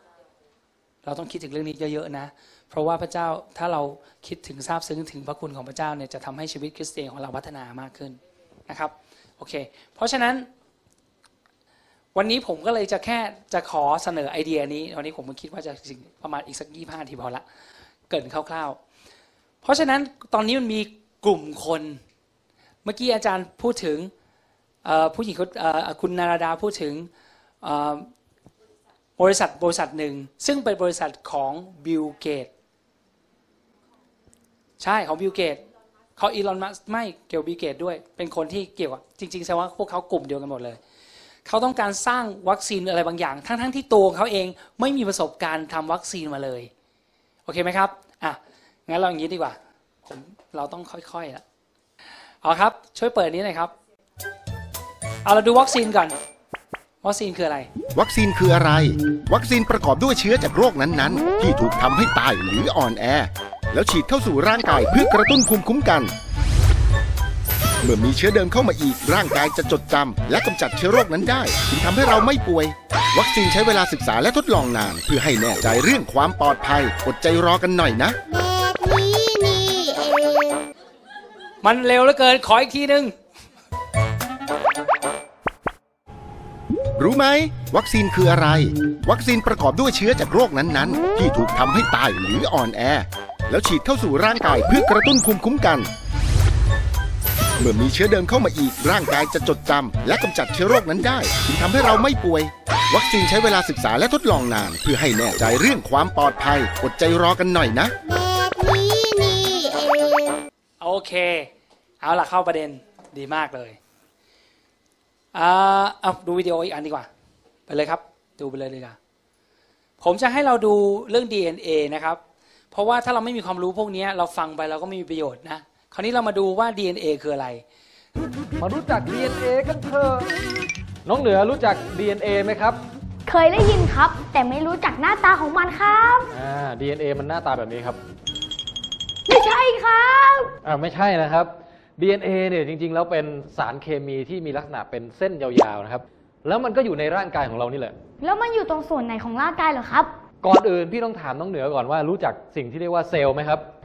เราต้องคิดถึงเรื่องนี้เยอะๆนะ เพราะว่าพระเจ้าถ้าเราคิดถึงทราบซึ้งถึงพระคุณของพระเจ้าเนี่ยจะทำให้ชีวิตคริสเตียนของเราพัฒนามากขึ้นนะครับ โอเค เพราะฉะนั้น วันนี้ผมก็เลยจะแค่จะขอเสนอไอเดียนี้ วันนี้ผมคิดว่าจะสิ่งประมาณอีกสักยี่ห้าทีพอละ เกินคร่าวๆ เพราะฉะนั้นตอนนี้มันมีกลุ่มคน เมื่อกี้อาจารย์พูดถึงผู้หญิงคคุณนาราดาพูดถึงบริษัทบริษัทหนึ่ง ซึ่งเป็นบริษัทของบิลเกต ใช่ของบิลเกต เขาอีลอนมัสไม่เกี่ยวบิเกตด้วย เป็นคนที่เกี่ยวจริงๆแสดงว่าพวกเขากลุ่มเดียวกันหมดเลย เขาต้องการสร้างวัคซีนอะไรบางอย่าง ทั้งๆที่ตัวเขาเองไม่มีประสบการณ์ทำวัคซีนมาเลย โอเคไหมครับอะงั้นเราอย่างนี้ดีกว่าผมเราต้องค่อยๆละเอาครับ ช่วยเปิดนี้หน่อยครับ เอาเราดูวัคซีนก่อน วัคซีนคืออะไร วัคซีนคืออะไร วัคซีนประกอบด้วยเชื้อจากโรคนั้นๆ ที่ถูกทำให้ตายหรืออ่อนแอ แล้วฉีดเข้าสู่ร่างกายเพื่อกระตุ้นภูมิคุ้มกัน เมื่อมีเชื้อเดิมเข้ามาอีกร่างกายจะจดจำและกำจัดเชื้อโรคนั้นได้จึงทำให้เราไม่ป่วย วัคซีนใช้เวลาศึกษาและทดลองนาน เพื่อให้แน่ใจเรื่องความปลอดภัยอดใจรอกันหน่อยนะ แบบนี้นี่เองมันเร็วเหลือเกินขออีกทีหนึ่ง รู้ไหม วัคซีนคืออะไร วัคซีนประกอบด้วยเชื้อจากโรคนั้นๆ ที่ถูกทำให้ตายหรืออ่อนแอ แล้วฉีดเข้าสู่ร่างกายเพื่อกระตุ้นภูมิคุ้มกัน เมื่อมีเชื้อเดิมเข้ามาอีกร่างกายจะจดจำและกำจัดเชื้อโรคนั้นได้จึงทำให้เราไม่ป่วย วัคซีนใช้เวลาศึกษาและทดลองนาน เพื่อให้แน่ใจเรื่องความปลอดภัยอดใจรอกันหน่อยนะแบบนี้นี่เองโอเค เอาล่ะเข้าประเด็นดีมากเลย อ่าเอาดูวิดีโออีกอันดีกว่า ไปเลยครับ ดูไปเลยเลยค่ะผมจะให้เราดูเรื่อง DNA นะครับ เพราะว่าถ้าเราไม่มีความรู้พวกนี้เราฟังไปเราก็ไม่มีประโยชน์นะ คราวนี้เรามาดูว่า DNA คืออะไร มารู้จัก DNA กันเถอะน้องเหนือรู้จัก DNA ไหมครับ เคยได้ยินครับ แต่ไม่รู้จักหน้าตาของมันครับ อ่า DNA มันหน้าตาแบบนี้ครับ ไม่ใช่ครับ อ่าไม่ใช่นะครับ DNA เนี่ยจริงๆ แล้วเป็นสารเคมีที่มีลักษณะเป็นเส้นยาวๆนะครับ แล้วมันก็อยู่ในร่างกายของเรานี่แหละ แล้วมันอยู่ตรงส่วนไหนของร่างกายเหรอครับ ก่อนอื่นพี่ต้องถามน้องเหนือก่อนว่ารู้จักสิ่งที่เรียกว่าเซลล์ไหมครับ